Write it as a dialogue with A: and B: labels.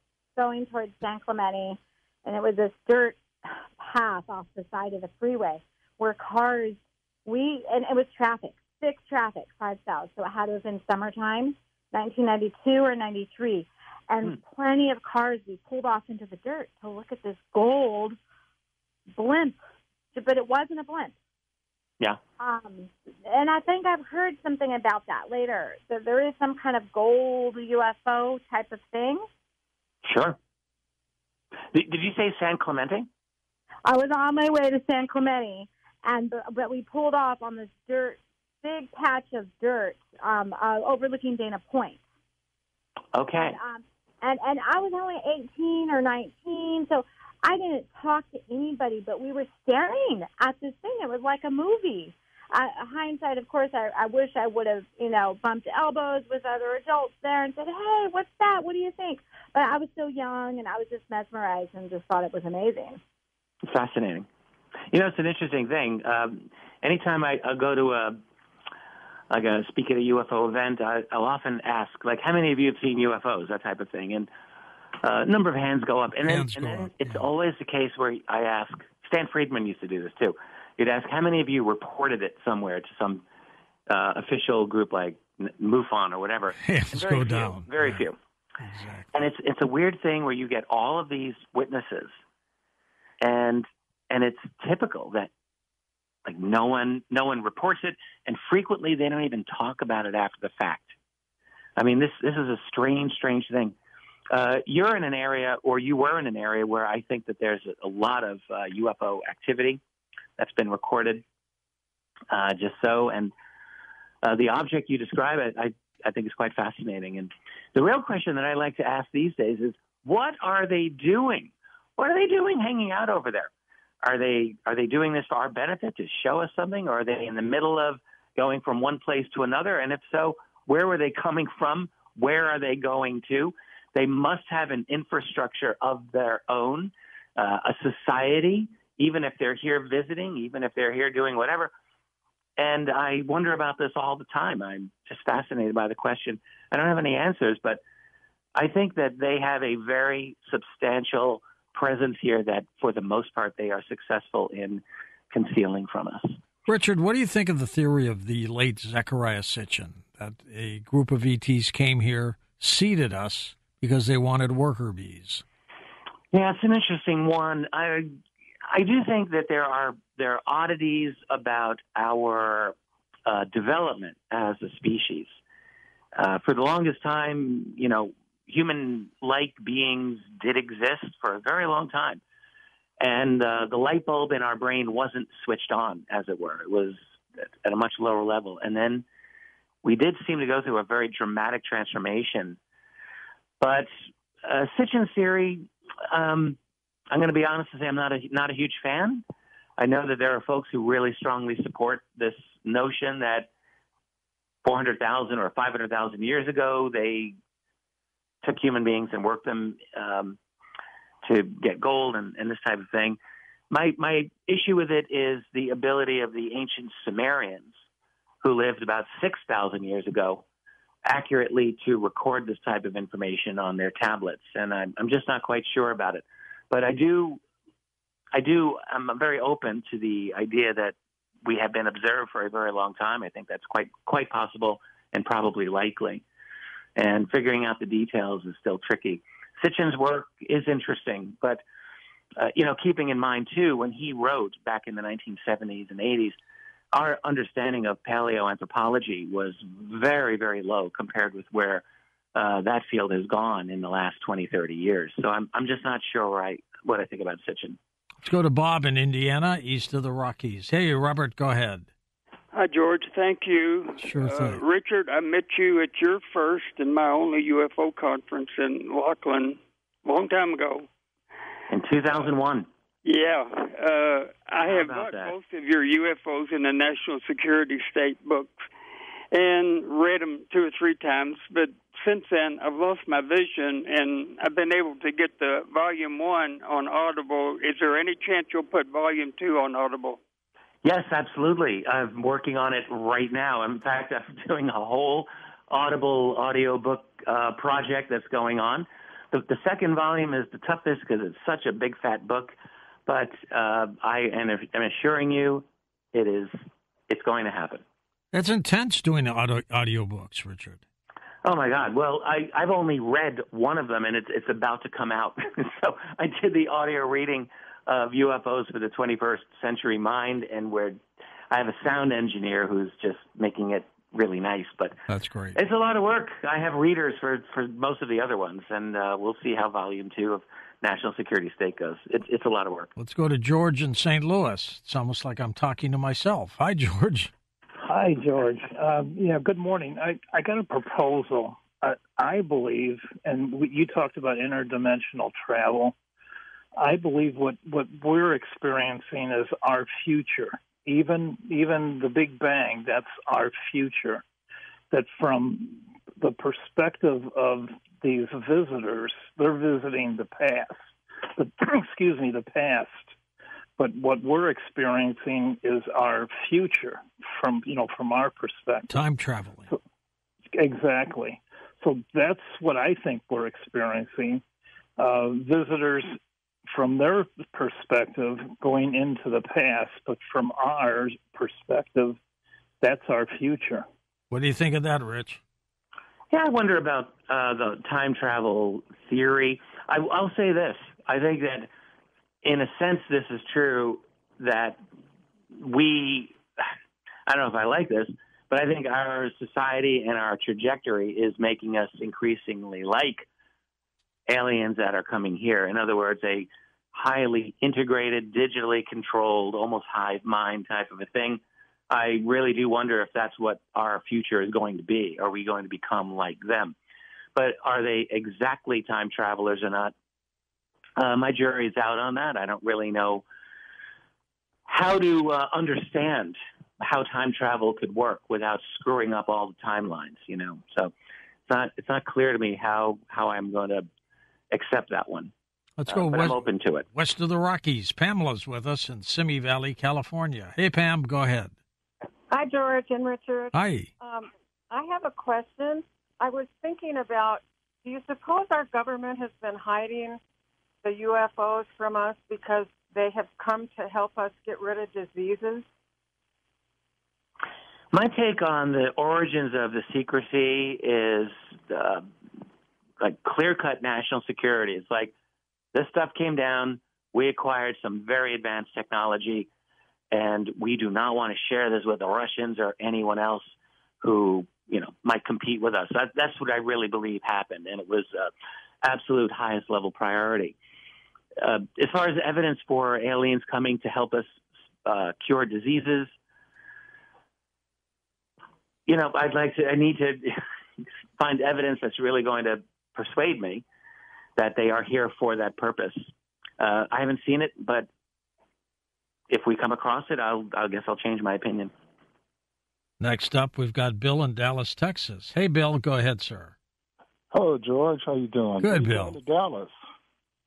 A: going towards San Clemente, and it was this dirt path off the side of the freeway where cars we and it was traffic, thick traffic, five south. So it had to have been summertime, 1992 or 93, and plenty of cars. We pulled off into the dirt to look at this gold blimp, but it wasn't a blimp.
B: Yeah.
A: Um, and I think I've heard something about that later. That there is some kind of gold UFO type of thing.
B: Sure. Did, did you say San Clemente?
A: I was on my way to San Clemente, and but we pulled off on this dirt, big patch of dirt um, uh, overlooking Dana Point.
B: Okay.
A: And, um, and and I was only 18 or 19, so I didn't talk to anybody, but we were staring at this thing. It was like a movie. Uh, hindsight, of course, I, I wish I would have, you know, bumped elbows with other adults there and said, "Hey, what's that? What do you think?" But I was so young, and I was just mesmerized and just thought it was amazing.
B: Fascinating. You know, it's an interesting thing. Um, anytime I, I go to a like a speak at a UFO event, I, I'll often ask, like, how many of you have seen UFOs, that type of thing, and uh, a number of hands go up, and then,
C: Hands
B: and
C: go
B: then
C: up,
B: it's
C: yeah.
B: always the case where I ask. Stan Friedman used to do this too. You'd ask, how many of you reported it somewhere to some uh, official group like N- MUFON or whatever?
C: Hands
B: very
C: go
B: few,
C: down.
B: Very
C: Yeah.
B: few.
C: Exactly.
B: and it's it's a weird thing where you get all of these witnesses and and it's typical that like no one no one reports it and frequently they don't even talk about it after the fact i mean this this is a strange strange thing uh, you're in an area, or you were in an area, where I think that there's a lot of uh, UFO activity that's been recorded. Uh, just so, and uh, the object you describe, I, I think is quite fascinating. And the real question that I like to ask these days is, what are they doing? What are they doing hanging out over there? Are they are they doing this for our benefit to show us something, or are they in the middle of going from one place to another? And if so, where were they coming from? Where are they going to? They must have an infrastructure of their own, uh, a society, even if they're here visiting, even if they're here doing whatever. And I wonder about this all the time. I'm just fascinated by the question. I don't have any answers, but I think that they have a very substantial presence here that, for the most part, they are successful in concealing from us.
C: Richard, what do you think of the theory of the late Zechariah Sitchin that a group of ETs came here, seeded us because they wanted worker bees?
B: Yeah, it's an interesting one. I I do think that there are there are oddities about our uh, development as a species. Uh, for the longest time, you know, human-like beings did exist for a very long time, and uh, the light bulb in our brain wasn't switched on, as it were. It was at a much lower level, and then we did seem to go through a very dramatic transformation. But uh, Sitchin's theory. Um, I'm going to be honest and say I'm not a not a huge fan. I know that there are folks who really strongly support this notion that 400,000 or 500,000 years ago they took human beings and worked them um, to get gold and, and this type of thing. My my issue with it is the ability of the ancient Sumerians, who lived about 6,000 years ago, accurately to record this type of information on their tablets, and I'm, I'm just not quite sure about it. But I do, I do, I'm very open to the idea that we have been observed for a very long time. I think that's quite quite possible and probably likely. And figuring out the details is still tricky. Sitchin's work is interesting, but uh, you know, keeping in mind too, when he wrote back in the 1970s and 80s, our understanding of paleoanthropology was very, very low compared with where uh, that field has gone in the last 20, 30 years. So I'm, I'm just not sure I, what I think about Sitchin.
C: Let's go to Bob in Indiana, east of the Rockies. Hey, Robert, go ahead.
D: Hi, George. Thank you.
C: Sure uh, thing.
D: Uh, Richard, I met you at your first and my only UFO conference in Laughlin a long time ago.
B: In 2001.
D: Yeah. Uh, I have bought that? most of your UFOs in the National Security State books and read them two or three times, but since then, I've lost my vision, and I've been able to get the volume one on Audible. Is there any chance you'll put volume two on Audible?
B: Yes, absolutely. I'm working on it right now. In fact, I'm doing a whole Audible audiobook uh, project that's going on. The, the second volume is the toughest because it's such a big fat book, but uh, I am I'm assuring you, it is it's going to happen.
C: It's intense doing the audio audiobooks, Richard.
B: Oh my God! Well, I, I've only read one of them, and it's it's about to come out. so I did the audio reading of UFOs for the 21st Century Mind, and where I have a sound engineer who's just making it really nice. But
C: that's great.
B: It's a lot of work. I have readers for for most of the other ones, and uh, we'll see how Volume Two of National Security State goes. It's it's a lot of work.
C: Let's go to George in St. Louis. It's almost like I'm talking to myself. Hi, George.
E: Hi, George. Um, yeah, good morning. I, I got a proposal. I, I believe, and we, you talked about interdimensional travel. I believe what, what we're experiencing is our future. Even even the Big Bang, that's our future. That from the perspective of these visitors, they're visiting the past. But excuse me, the past but what we're experiencing is our future from you know from our perspective.
C: Time traveling.
E: So, exactly. So that's what I think we're experiencing. Uh, visitors from their perspective going into the past, but from our perspective, that's our future.
C: What do you think of that, Rich?
B: Yeah, I wonder about uh, the time travel theory. I, I'll say this: I think that in a sense, this is true that we, I don't know if I like this, but I think our society and our trajectory is making us increasingly like aliens that are coming here. In other words, a highly integrated, digitally controlled, almost hive mind type of a thing. I really do wonder if that's what our future is going to be. Are we going to become like them? But are they exactly time travelers or not? Uh, my jury is out on that. I don't really know how to uh, understand how time travel could work without screwing up all the timelines. You know, so it's not it's not clear to me how how I'm going to accept that one.
C: Let's go.
B: Uh,
C: west,
B: I'm open to it.
C: West of the Rockies, Pamela's with us in Simi Valley, California. Hey, Pam, go ahead.
F: Hi, George and Richard.
C: Hi.
F: Um, I have a question. I was thinking about do you suppose our government has been hiding the UFOs from us because they have come to help us get rid of diseases?
B: My take on the origins of the secrecy is uh, like clear cut national security. It's like this stuff came down, we acquired some very advanced technology, and we do not want to share this with the Russians or anyone else who you know might compete with us. That, that's what I really believe happened, and it was uh, absolute highest level priority. Uh, as far as evidence for aliens coming to help us uh, cure diseases, you know, I'd like to. I need to find evidence that's really going to persuade me that they are here for that purpose. Uh, I haven't seen it, but if we come across it, I'll, I guess I'll change my opinion.
C: Next up, we've got Bill in Dallas, Texas. Hey, Bill, go ahead, sir.
G: Hello, George. How you doing?
C: Good,
G: you
C: Bill.
G: To Dallas.